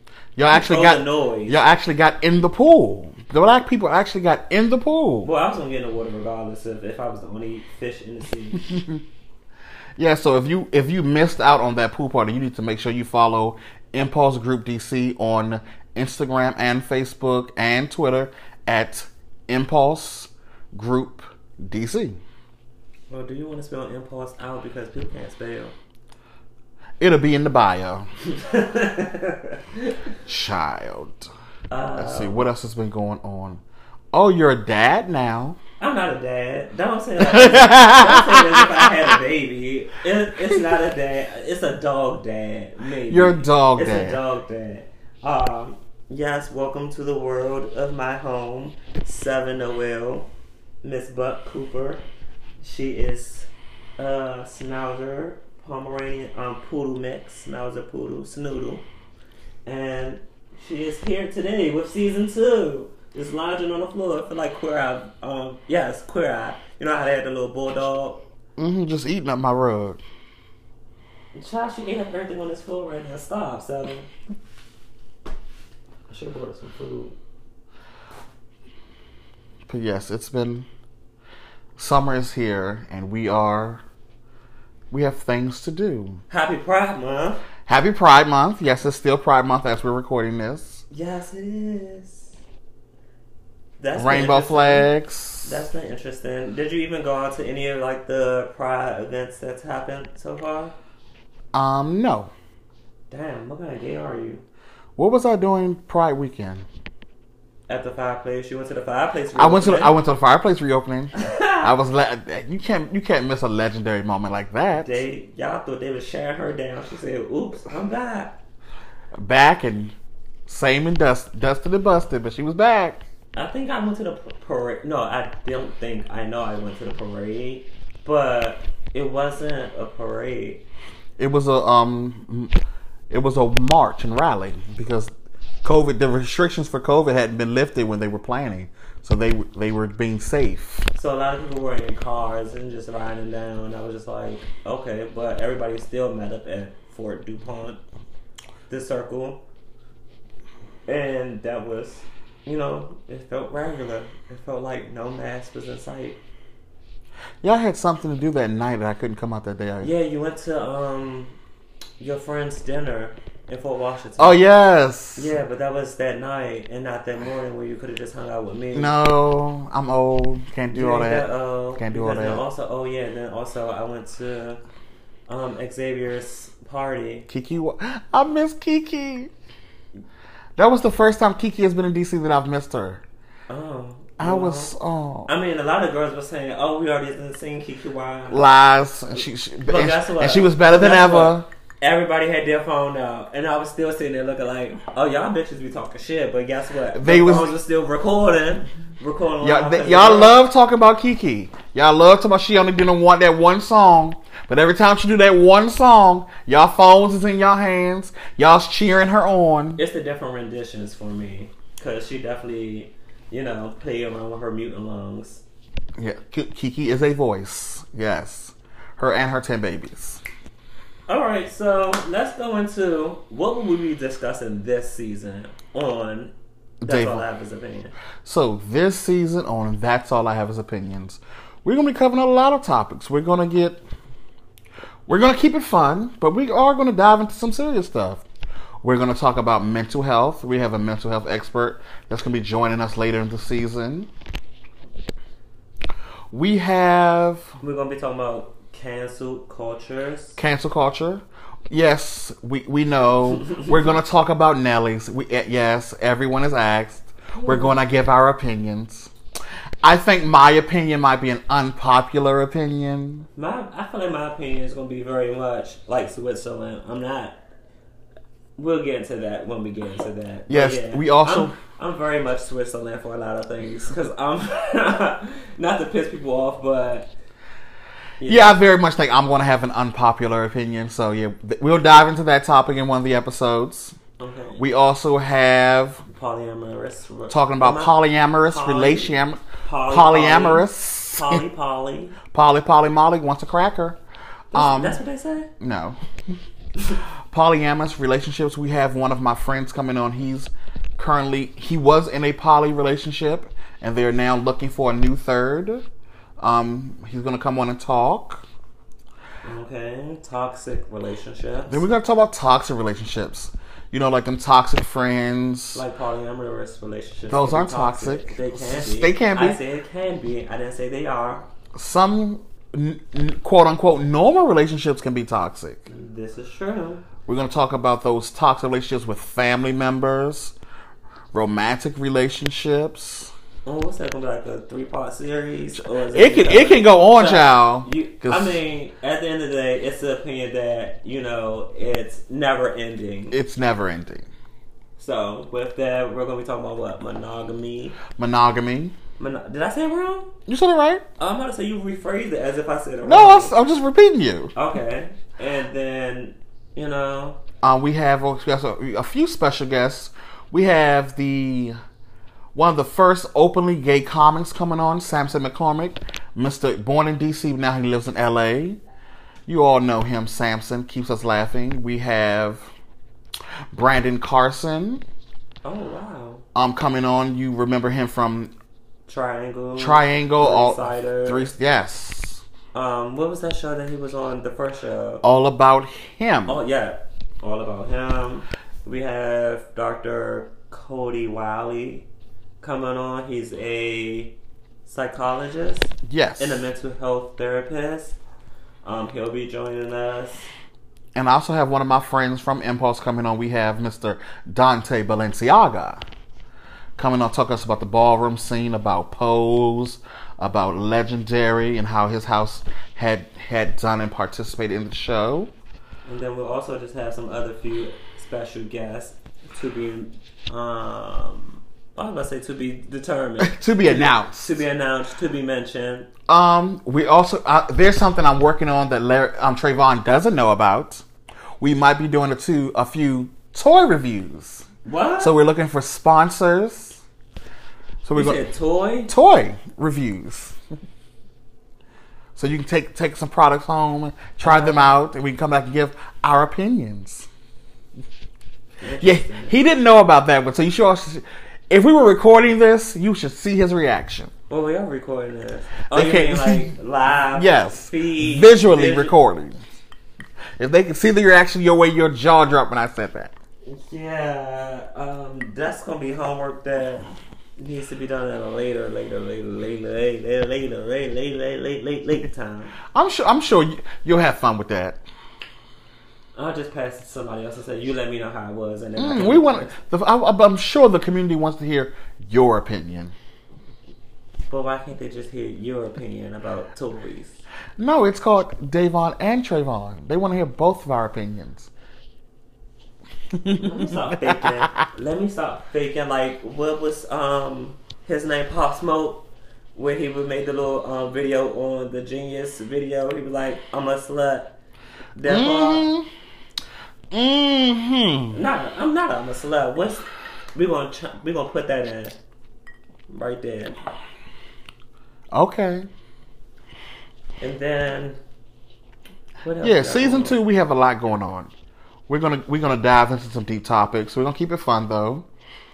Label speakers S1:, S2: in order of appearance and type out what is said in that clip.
S1: Y'all actually
S2: control
S1: got
S2: the noise.
S1: y'all actually got in the pool. The black people actually got in the pool.
S2: Well, I was gonna get in the water regardless of if I was the only fish in the sea.
S1: Yeah, so if you if you missed out on that pool party, you need to make sure you follow Impulse Group DC on Instagram and Facebook and Twitter at Impulse Group DC.
S2: well, do you want to spell impulse out because people can't spell?
S1: It'll be in the bio.
S2: uh,
S1: Child. Let's see, what else has been going on? Oh, you're a dad now.
S2: I'm not a dad. Don't say like don't say that if I had a baby. It, it's not a dad. It's a dog dad. Maybe
S1: You're a dog
S2: it's
S1: dad.
S2: a dog dad. Um, yes. Welcome to the world of my home, Seven Will, Miss Buck Cooper. She is a Schnauzer Pomeranian um, Poodle mix, Schnauzer Poodle Snoodle, and she is here today with season two. Just lounging on the floor. I feel like Queer Eye. Um, yes, Queer Eye. You know how they had the little bulldog.
S1: hmm just eating up my rug.
S2: Child, she ate up everything on this floor right now. Stop, Sally. I should have brought her some food.
S1: But yes, it's been summer is here and we are we have things to do.
S2: Happy Pride Month.
S1: Happy Pride Month. Yes, it's still Pride Month as we're recording this.
S2: Yes, it is. That's been
S1: Rainbow
S2: interesting.
S1: flags.
S2: That's been interesting. Did you even go on to any of like the Pride events that's happened so far?
S1: um, no.
S2: Damn, what kind of gay are you?
S1: What was I doing Pride weekend?
S2: At the fireplace, you went to the fireplace.
S1: I went to the,
S2: reopening?
S1: I went to the fireplace reopening. I was le- you can't you can't miss a legendary moment like that.
S2: They y'all thought they was sharing her down. She said, "Oops, I'm back."
S1: Back and same and dust dusted and busted, but she was back.
S2: I think I went to the par- parade. No, I don't think. I know I went to the parade, but it wasn't a parade.
S1: It was a um, it was a march and rally because COVID the restrictions for COVID hadn't been lifted when they were planning, so they they were being safe.
S2: So a lot of people were in cars and just riding down. I was just like, okay, but everybody still met up at Fort DuPont, the circle, and that was, you know, it felt regular. It felt like no mask was in sight.
S1: Y'all had something to do that night that I couldn't come out that day.
S2: Yeah, you went to um your friend's dinner in Fort Washington.
S1: Oh yes.
S2: Yeah, but that was that night and not that morning where you could have just hung out with me.
S1: No, I'm old. Can't do
S2: You
S1: all
S2: ain't
S1: that.
S2: oh,
S1: Can't do all
S2: because then
S1: that.
S2: Also, oh yeah, then also I went to um, Xavier's party.
S1: Kiki, wa- I miss Kiki. That was the first time Kiki has been in DC that I've missed her.
S2: Oh,
S1: I
S2: well.
S1: was oh
S2: I mean, a lot of girls were saying, "Oh, we already didn't sing Kiki Wine."
S1: lies, and she, she
S2: But
S1: and,
S2: guess
S1: she-
S2: what?
S1: and she was better than
S2: Guess
S1: ever.
S2: what? Everybody had their phone out, and I was still sitting there looking like, "Oh, y'all bitches be talking shit," but guess what?
S1: They
S2: My
S1: was-
S2: phones were still recording, recording.
S1: Y'all,
S2: live
S1: they-
S2: as
S1: y'all
S2: well.
S1: love talking about Kiki. Y'all love talking about she only didn't want that one song. But every time she do that one song, y'all phones is in y'all hands. Y'all's cheering her on.
S2: It's the different renditions for me, cause she definitely, you know, played around with her mutant lungs.
S1: Yeah, Ki- Kiki is a voice. Yes, her and her ten babies.
S2: All right, so let's go into what will we be discussing this season on. That's
S1: Dave.
S2: all I have is opinion.
S1: So this season on That's All I Have Is Opinions, we're gonna be covering a lot of topics. We're gonna get we're gonna keep it fun, but we are gonna dive into some serious stuff. We're gonna talk about mental health. We have a mental health expert that's gonna be joining us later in the season. We have
S2: We're gonna be talking about cancel cultures.
S1: cancel culture. Yes, we, we know. We're going to talk about Nelly's. We, eh, yes, everyone is asked. We're going to give our opinions. I think my opinion might be an unpopular opinion.
S2: My, I feel like my opinion is gonna be very much like Switzerland. I'm not. We'll get into that when we get into that. But
S1: Yes, we also-
S2: I'm, I'm very much Switzerland for a lot of things because I'm not to piss people off, but
S1: Yeah, I very much think I'm going to have an unpopular opinion. So, yeah, th- we'll dive into that topic in one of the episodes.
S2: okay.
S1: We also have
S2: polyamorous. re-
S1: talking about
S2: am I-
S1: polyamorous,
S2: Poly-
S1: relationam-
S2: poly-
S1: polyamorous.
S2: Poly, poly.
S1: Poly, poly, molly wants a cracker. Um,
S2: That's what they say.
S1: No. Polyamorous relationships. We have one of my friends coming on. He's currently he was in a poly relationship, and they're now looking for a new third. Um, he's gonna come on and talk.
S2: Okay, toxic relationships.
S1: Then we're gonna talk about toxic relationships. You know, like them toxic friends.
S2: like polyamorous relationships.
S1: Those
S2: can be
S1: aren't toxic.
S2: They can be.
S1: They can be.
S2: I say it can be. I didn't say they are.
S1: Some n- n- quote unquote normal relationships can be toxic.
S2: This is true.
S1: We're going to talk about those toxic relationships with family members, romantic relationships.
S2: Oh, what's that gonna be like a three part series? Or is
S1: It can it can go on, child.
S2: You, I mean, at the end of the day, it's the opinion that you know it's never ending.
S1: it's never ending.
S2: So with that, we're gonna be talking about what monogamy.
S1: Monogamy.
S2: Mono- Did I say it wrong?
S1: You said it right.
S2: I'm about to say you rephrased it as if I said it
S1: No, I
S2: wrong.
S1: s- I'm just repeating you.
S2: okay, and then you know
S1: Um, we have a, we have a- a few special guests. We have the one of the first openly gay comics coming on, Samson McCormick, Mister Born in D.C. Now he lives in L.A. You all know him, Samson keeps us laughing. We have Brandon Carson.
S2: Oh wow!
S1: Um, coming on. You remember him from
S2: Triangle.
S1: Triangle, all
S2: Three-Sided.
S1: three. Yes,
S2: Um, what was that show that he was on? The first show. Oh,
S1: all about him.
S2: yeah, all about him. We have Dr. Cody Wiley coming on. He's a psychologist
S1: yes,
S2: and a mental health therapist. Um, he'll be joining us.
S1: And I also have one of my friends from Impulse coming on. We have Mr. Dante Balenciaga coming on, talk us about the ballroom scene, about Pose, about Legendary, and how his house had had done and participated in the show.
S2: And then we'll also just have some other few special guests to be um I was about to say to be determined.
S1: To be announced.
S2: to be announced, to be mentioned.
S1: Um, we also uh, there's something I'm working on that Larry, um, Trayvon doesn't know about. We might be doing a two a few toy reviews.
S2: What?
S1: So we're looking for sponsors. So we're
S2: You
S1: going
S2: said toy?
S1: toy reviews. So you can take take some products home, try them out, and we can come back and give our opinions. Yeah, he didn't know about that one, so you should. Also, if we were recording this, you should see his reaction.
S2: Well, we are recording this. Oh, you
S1: Okay.
S2: mean like live?
S1: Yes.
S2: Feed,
S1: Visually
S2: visu-
S1: recording. If they can see the reaction your way, your jaw dropped when I said that.
S2: Yeah. Um, that's gonna be homework that needs to be done at a later, later, later, later, later, later, later, later, later, later, later, later, later time.
S1: I'm sure. I'm sure you, you'll have fun with that.
S2: I'll just pass it to somebody else and say, "You let me know how it was." And then I
S1: Mm,
S2: can-
S1: we want. The, I, I'm sure the community wants to hear your opinion.
S2: But why can't they just hear your opinion about Tories?
S1: No, it's called Davon and Trayvon. They want to hear both of our opinions.
S2: Let me stop faking. Let me stop faking. Like what was um his name Pop Smoke when he would make the little um, video on the Genius video. He was like, "I'm a slut." That
S1: Mm. hmm
S2: Nah, I'm not. I'm a slut. What's we gonna tr- we gonna put that in right there,
S1: Okay.
S2: and then what else?
S1: Yeah,
S2: got
S1: season
S2: going on?
S1: two, we have a lot going on. We're gonna we're gonna dive into some deep topics. We're gonna keep it fun though.